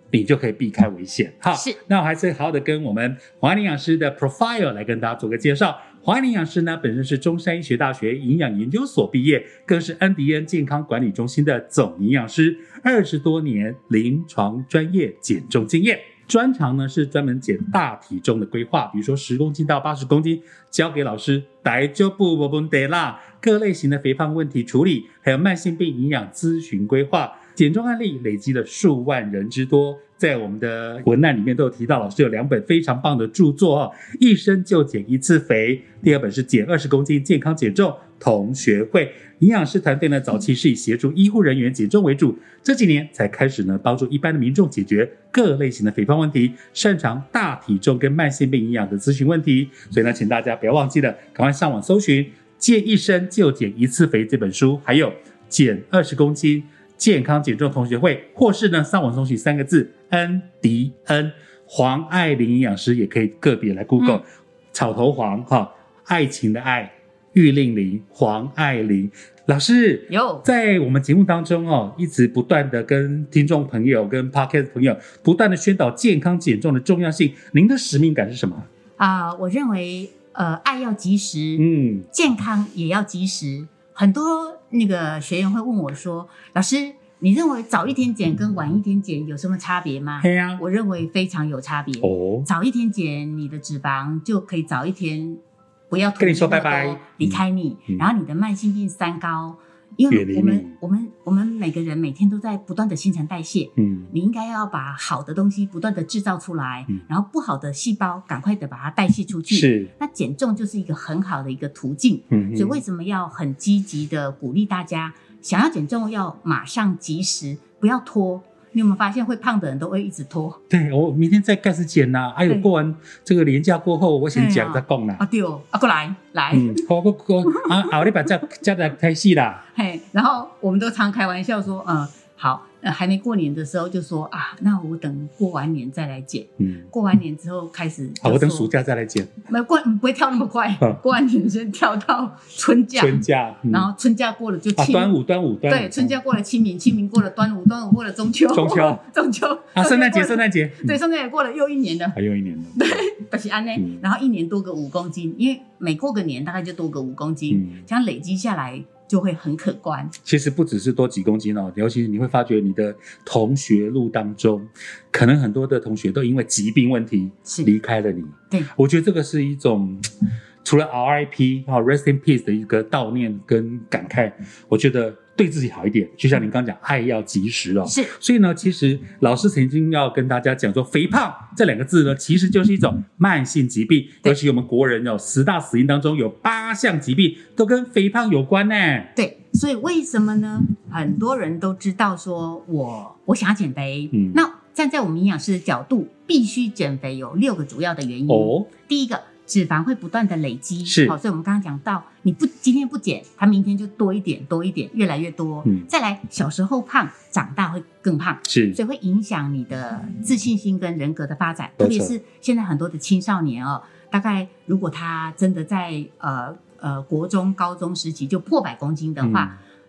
你就可以避开危险。哈，是那我还是好好的跟我们黄安营养师的 profile 来跟大家做个介绍。华安营养师呢，本身是中山医学大学营养研究所毕业，更是安迪恩健康管理中心的总营养师，二十多年临床专业减重经验。专长呢是专门减大体重的规划，比如说十公斤到八十公斤，交给老师，大就不不不得啦。各类型的肥胖问题处理，还有慢性病营养咨询规划。减重案例累积了数万人之多，在我们的文案里面都有提到，老师有两本非常棒的著作哦，一生就减一次肥，第二本是减二十公斤健康减重同学会。营养师团队呢，早期是以协助医护人员减重为主，这几年才开始呢，帮助一般的民众解决各类型的肥胖问题，擅长大体重跟慢性病营养的咨询问题。所以呢，请大家不要忘记了，赶快上网搜寻《借一生就减一次肥》这本书，还有《减二十公斤健康减重同学会》，或是呢，上网搜寻三个字“恩迪恩”，黄爱玲营养师也可以个别来 Google，、草头黄哈，爱情的爱。玉令玲、黄爱玲老师有在我们节目当中哦，一直不断的跟听众朋友、跟 Podcast 朋友不断的宣导健康减重的重要性。您的使命感是什么？啊、我认为呃，爱要及时，嗯，健康也要及时。很多那个学员会问我说：“老师，你认为早一天减跟晚一天减有什么差别吗嘿呀、？”我认为非常有差别。哦，早一天减，你的脂肪就可以早一天不要跟你说拜拜多离开你，嗯然后你的慢性病三高，因为我们我们我们每个人每天都在不断的新陈代谢，嗯，你应该要把好的东西不断的制造出来，嗯然后不好的细胞赶快的把它代谢出去。是，那减重就是一个很好的一个途径。嗯，所以为什么要很积极的鼓励大家，想要减重要马上及时，不要拖。你有没有发现会胖的人都会一直拖对我明天再开始减呐、哎呦，对过完这个年假过后，我先讲再讲啦。啊？对哦，啊过来来，嗯，好，我我啊，好你把这这来开戏啦。嘿，然后我们都常开玩笑说，嗯，好，呃，还没过年的时候就说啊，那我等过完年再来减。嗯，过完年之后开始好，我等暑假再来减。没过不会跳那么快嗯，过完年先跳到春假，春假，嗯。然后春假过了就啊，清端午，端午，端午，对，春假过了清明，清明过了端午，端午过了中秋，中秋。中秋。啊，圣诞节，圣诞节，对，圣诞节过了又一年了，还有一年呢。不是安呢嗯，然后一年多个五公斤，因为每过个年大概就多个五公斤，嗯，这样累积下来就会很可观。其实不只是多几公斤哦，尤其是你会发觉你的同学录当中，可能很多的同学都因为疾病问题离开了你。对，我觉得这个是一种除了 RIP 哈 Rest in Peace 的一个悼念跟感慨，我觉得对自己好一点。就像您刚讲，爱要及时哦。是所以呢，其实老师曾经要跟大家讲说，肥胖这两个字呢，其实就是一种慢性疾病，对尤其我们国人有十大死因当中有八项疾病都跟肥胖有关呢。对，所以为什么呢？很多人都知道说我我想要减肥，嗯那站在我们营养师的角度，必须减肥有六个主要的原因。哦，第一个，脂肪会不断的累积，是。好，所以我们刚刚讲到，你不今天不减，它明天就多一点，多一点，越来越多。嗯。再来，小时候胖，长大会更胖，是。所以会影响你的自信心跟人格的发展，特别是现在很多的青少年哦，大概如果他真的在呃呃国中、高中时期就破百公斤的话，